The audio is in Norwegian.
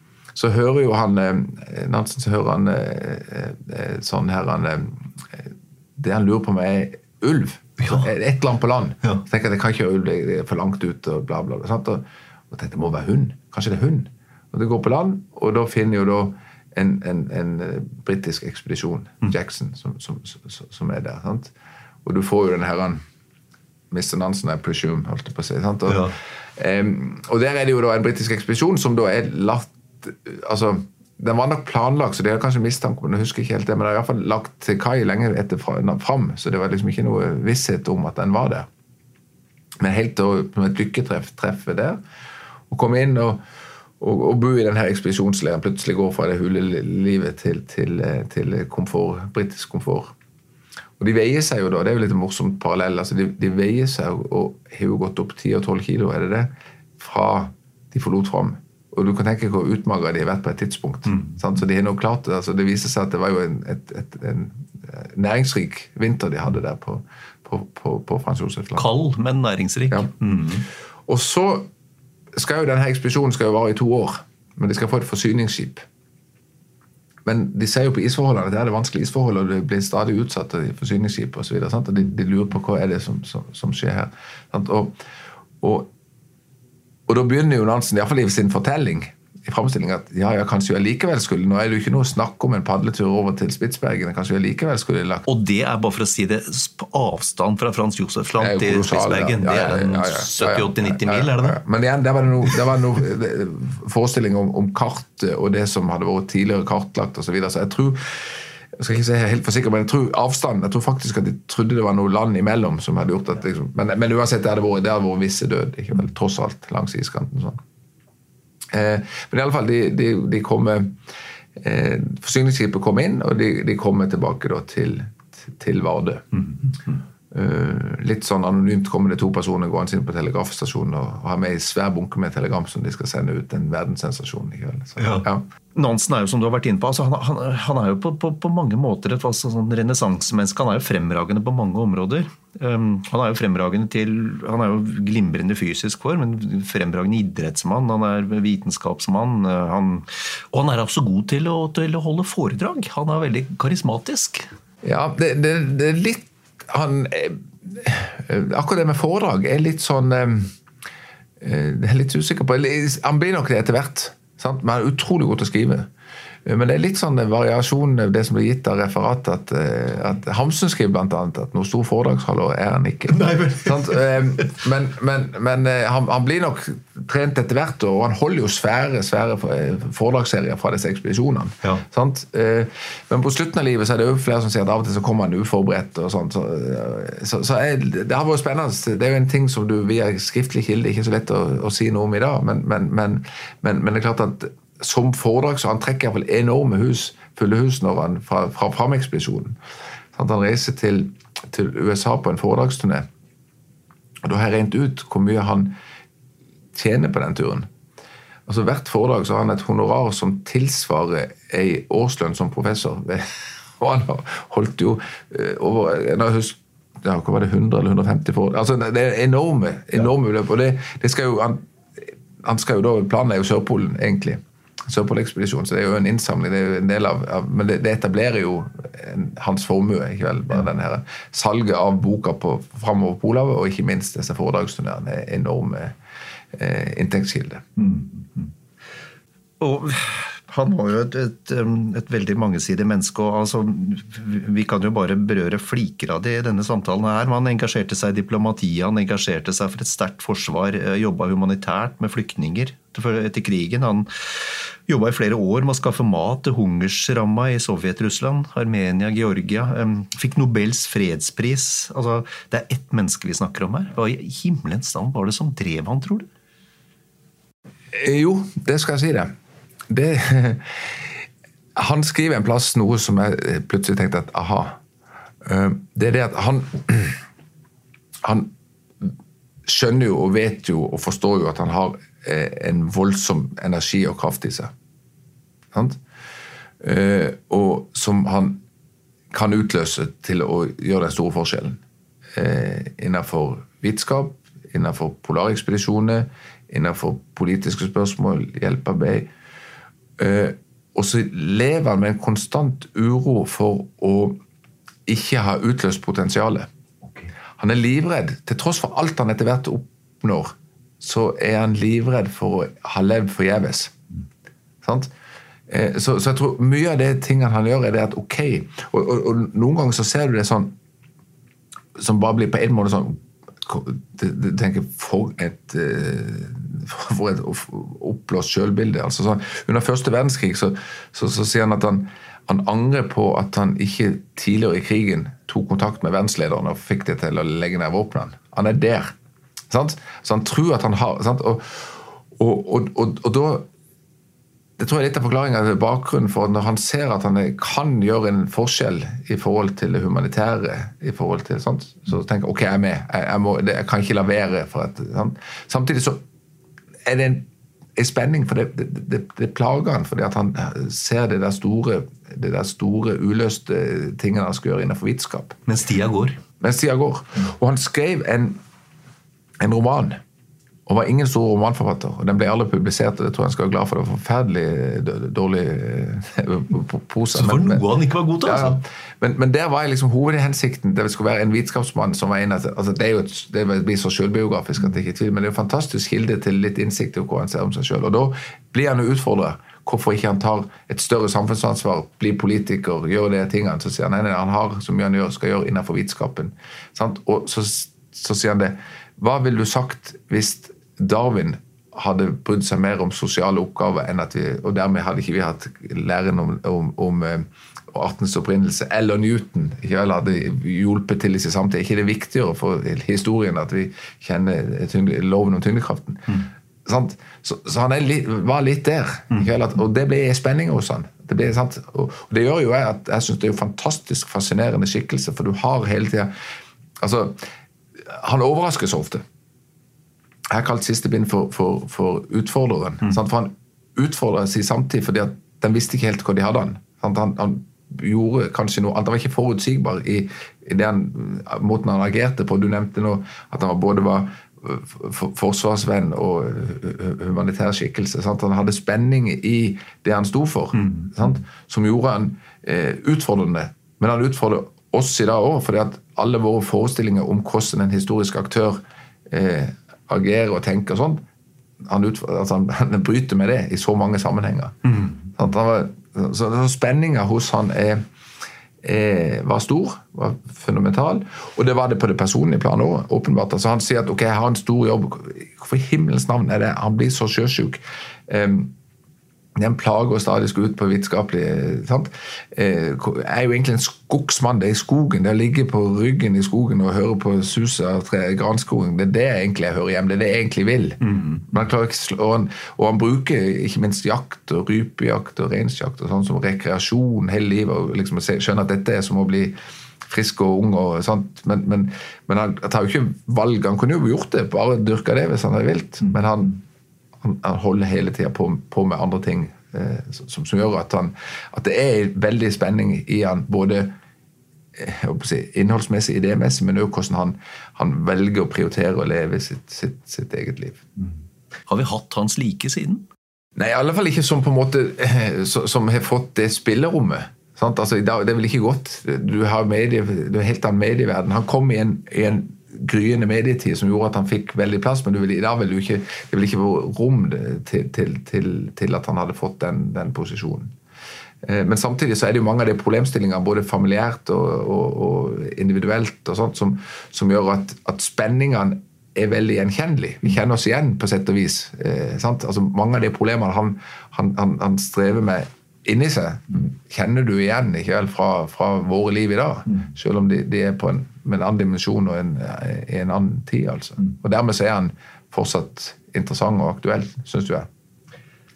så hører jo han eh, Nansen så hører han eh, sånn her han, Det han lurer på meg er ulv. Ja. Et eller annet på land. Ja. Så tenker jeg det kan ikke være ulv, det er for langt ut. og bla bla. sant? Og, og tenkte det må være hund. Kanskje det er hund. Og det går på land, og da finner jo da en, en, en eh, britisk ekspedisjon, Jackson, som, som, som, er der. sant? Og du får jo den her Mr. Nansen, I presume, holdt jeg på å si. sant? Og, Ja. um, og der er det jo da en britisk ekspedisjon som da er latt altså, Den var nok planlagt, så de hadde kanskje mistanke om jeg husker ikke helt det, men det er i hvert fall lagt til kai lenge etter fram, så det var liksom ikke noe visshet om at den var der. Men helt til et lykketreff treffer der, og komme inn og, og, og bo i denne ekspedisjonsleiren. Plutselig går fra det hulelivet til, til, til komfort, britisk komfort. Og de veier seg jo da, det er jo litt morsomt parallell, altså de, de veier seg og har jo gått opp 10-12 kilo, er det det, fra de forlot fram. Og du kan tenke hvor utmagra de har vært på et tidspunkt. Sant? Så de har nok klart altså Det viser seg at det var jo en, et, et, en næringsrik vinter de hadde der på, på, på, på Frans Josef Land. Kald, men næringsrik. Ja. Og så skal jo denne ekspedisjonen skal jo vare i to år, men de skal få et forsyningsskip. Men de ser jo på isforholdene at det er det vanskelige isforhold, og det blir stadig utsatt av forsyningsskip osv. Og, og de, de lurer på hva er det som, som, som skjer her. Sant? Og, og, og da begynner jo Nansen, iallfall i sin fortelling, i framstillinga at ja, ja, kanskje vi allikevel skulle Nå er det jo ikke noe snakk om en padletur over til Spitsbergen. Kanskje jeg likevel skulle lagt Og det er bare for å si det, avstand fra Frans Josef er land til Spitsbergen. ja. Ja, Det ja, er ja, ja, 70-80-90 ja, ja, mil, er det det? Men igjen, der var det noe, der var noe eh, forestilling om, om kartet og det som hadde vært tidligere kartlagt osv. Så, videre. så jeg tror jeg skal ikke si helt for sikker, men jeg tror avstanden, jeg tror faktisk at de trodde det var noe land imellom som hadde gjort at liksom, men, men uansett, det hadde vært, det hadde vært visse død, ikke vel, tross alt, langs iskanten. sånn. Eh, men i alle fall, de, de, de kommer eh, Forsyningsskipet kom inn, og de, de kommer tilbake da til, til Vardø. Eh, litt sånn anonymt kommer det to personer gående inn på telegrafstasjonen og, og har med en svær bunke med telegram som de skal sende ut. En verdenssensasjon i kveld. Så, Ja. ja. Nansen er jo, som du har vært inne på, altså han, han, han er jo på, på, på mange måter et altså, sånn renessansemenneske. Han er jo fremragende på mange områder. Um, han er jo fremragende til Han er jo glimrende fysisk for, men fremragende idrettsmann. Han er vitenskapsmann. uh, Han, og han er også god til å, til å holde foredrag. Han er veldig karismatisk. Ja, det, det, det er litt han, eh, Akkurat det med foredrag er litt sånn eh, eh, Jeg litt usikker på Han blir nok det etter hvert. Sant? Men han er utrolig god til å skrive. Men det er litt sånn variasjon det som blir gitt av referatet, at, eh, at Hamsun skriver bl.a. at noe stor foredragsholder er han ikke. Nei, men... Eh, men, men, men han, han, blir nok trent etter hvert, og han holder jo svære svære foredragsserier fra disse ekspedisjonene. Ja. Men på slutten av livet så er det jo flere som sier at av og til så kommer han uforberedt. og sånt, så, så, så er, Det har vært spennende. Det er jo en ting som du via skriftlig kilde ikke er så lett å, å si noe om i dag, men, men, men det er klart at som foredrag så han trekker iallfall enorme hus, fulle hus når han, fra, fra Fram-ekspedisjonen. Han reiser til, til, USA på en foredragsturné. Og Da har jeg regnet ut hvor mye han tjener på den turen. Altså Hvert foredrag så har han et honorar som tilsvarer ei årslønn som professor. Og han har holdt jo eh, over jeg husker, ja, hva var det, 100 eller 150 foredrag. Altså, det er enorme enorme beløp. og det, det skal jo, han, han skal jo da, Planen er jo Sørpolen, egentlig. Sørpolekspedisjon, så det er jo en innsamling. det er jo en del av, av Men det, det, etablerer jo en, hans formue. ikke vel, bare ja. denne Salget av boka på, framover Polhavet, og ikke minst disse foredragsturneene er enorme eh, inntektskilder. Mm. Mm. Og han var jo et, et, et veldig mangesidig menneske. og altså, Vi kan jo bare berøre fliker av det i denne samtalen. her. Han engasjerte seg i diplomatiet, han engasjerte seg for et sterkt forsvar, eh, jobba humanitært med flyktninger etter krigen. Han jobba i flere år med å skaffe mat til hungersramma i Sovjet-Russland, Armenia, Georgia. Fikk Nobels fredspris. Altså, det er ett menneske vi snakker om her. Hva i himmelens navn var det som drev han, tror du? Eh, jo, det skal jeg si det det, Han skriver en plass noe som jeg plutselig tenkte at aha. Eh, det er det at han Han skjønner jo og vet jo og forstår jo at han har eh, en voldsom energi og kraft i seg. Sant? og som han kan utløse til å gjøre den store forskjellen. Innenfor vitenskap, innenfor polarekspedisjoner, innenfor politiske spørsmål, hjelpearbeid Eh, og så lever han med en konstant uro for å ikke ha utløst potensialet. Han er livredd. Til tross for alt han etter hvert oppnår, så er han livredd for å ha levd forgjeves. Eh, så, så, jeg tror mye av det tingene han gjør, er det at ok og, og, og, noen ganger så ser du det sånn som bare blir på en måte sånn du tenker For et eh, for et oppblåst sjølbilde. Altså, under første verdenskrig så, så, så, sier han at han, han angrer på at han ikke tidligere i krigen tok kontakt med verdenslederen og fikk det til å legge ned våpnene. Han er der. Sant? Så han tror at han har og, og, og, og, da det tror jeg er litt av forklaringa bakgrunnen for at når han ser at han kan gjøre en forskjell i forhold til det humanitære, i forhold til, sant? så tenker han ok, jeg er med. Jeg, jeg, må, jeg kan ikke la være. Samtidig så er det en, en spenning, for det, det, det, det, plager han fordi at han ser det der store, det der store uløste tingene han skal gjøre innenfor vitenskap. Mens tida går. Mens tida går. Og han skrev en, en roman og var ingen stor romanforfatter. og Den ble aldri publisert. og det tror jeg han skal være glad for. Det var forferdelig dårlig eh, pose. Så var noe han ikke var god til, altså? Ja, men, men, der var jeg liksom hovedhensikten. Det skulle være en vitenskapsmann som var inne altså Det er jo et, det blir så selvbiografisk at det ikke er tvil, men det er en fantastisk kilde til litt innsikt i hvor han ser om seg sjøl. Og da blir han jo utfordra. Hvorfor ikke han tar et større samfunnsansvar, blir politiker, gjør de tingene. Så sier han nei, nei, han har så mye han gjør, skal gjøre innenfor vitenskapen. Og så, så sier han det. Hva ville du sagt hvis Darwin hadde brydd seg mer om sosiale oppgaver enn at vi, og dermed hadde ikke vi hatt læren om, om, om uh, artens opprinnelse. Eller Newton ikke vel, hadde hjulpet til disse samtidig. ikke det viktigere for historien at vi kjenner loven om tyngdekraften? Mm. Så, så, han litt, var litt der. Mm. Vel, og det ble spenning hos han. Det, ble, og, og det gjør jo jeg at jeg syns det er en fantastisk fascinerende skikkelse, for du har hele tida Altså, han overrasker så ofte. Jeg har kalt siste bind for, for, for utfordreren. Mm. For han utfordra sin samtid fordi at den visste ikke helt hvor de hadde han. Han, han gjorde kanskje noe Han var ikke forutsigbar i, i den måten han agerte på. Du nevnte nå at han både var forsvarsvenn og humanitær skikkelse. Sant? Han hadde spenning i det han sto for, mm. som gjorde han eh, utfordrende. Men han utfordrer oss i dag òg, fordi at alle våre forestillinger om hvordan en historisk aktør eh, agerer og tenker og sånn, han, altså han, bryter med det i så mange sammenhenger. Mm. Han var, Så, så spenninga hos han er, er, var stor, var fundamental. Og det var det på det personlige planet òg, åpenbart. Altså, han sier at ok, jeg har en stor jobb. Hvorfor i himmelens navn er det Han blir så sjøsjuk. Um, det plager oss stadig ut på vitenskapelig sant? Eh, Jeg er jo egentlig en skogsmann. Det er i skogen. Det å ligge på ryggen i skogen og høre på suset av tre- granskogen, det er det jeg egentlig jeg hører hjem. Det er det jeg egentlig vil. Han ikke, og, han, og han bruker ikke minst jakt og rypejakt og reinsjakt og sånn som rekreasjon hele livet. og liksom Skjønner at dette er som å bli frisk og ung. og sånt, Men, men, men han tar jo ikke valg. Han kunne jo gjort det, bare dyrka det hvis han hadde vilt. Men han, han, han holder hele tida på, på med andre ting eh, som, som gjør at, han, at det er veldig spenning i han, både eh, si, innholdsmessig, idémessig, men òg hvordan han, han velger å prioritere å leve sitt, sitt, sitt eget liv. Har vi hatt hans like siden? Nei, i alle fall ikke som på en måte eh, som har fått det spillerommet. Sant? Altså, det er vel ikke godt. Du har medie, du har helt annen medieverden. Han kom i en, i en gryende medietid som gjorde at han fikk veldig plass, men du vil, i dag vil du ikke, det vil ikke være rom til, til, til, til at han hadde fått den, den posisjonen. Eh, Men samtidig så er det jo mange av de problemstillingene både familiært og, og, og individuelt, og sånt, som, som gjør at, at spenningene er veldig gjenkjennelige. Vi kjenner oss igjen, på sett og vis. Eh, sant? Altså, mange av de problemene han, han, han, han strever med inni seg, kjenner du igjen ikke vel, fra, fra våre liv i dag. Selv om de, de er på en, med en annen dimensjon og en, i en annen tid. altså. Og Dermed så er han fortsatt interessant og aktuell, syns du jeg.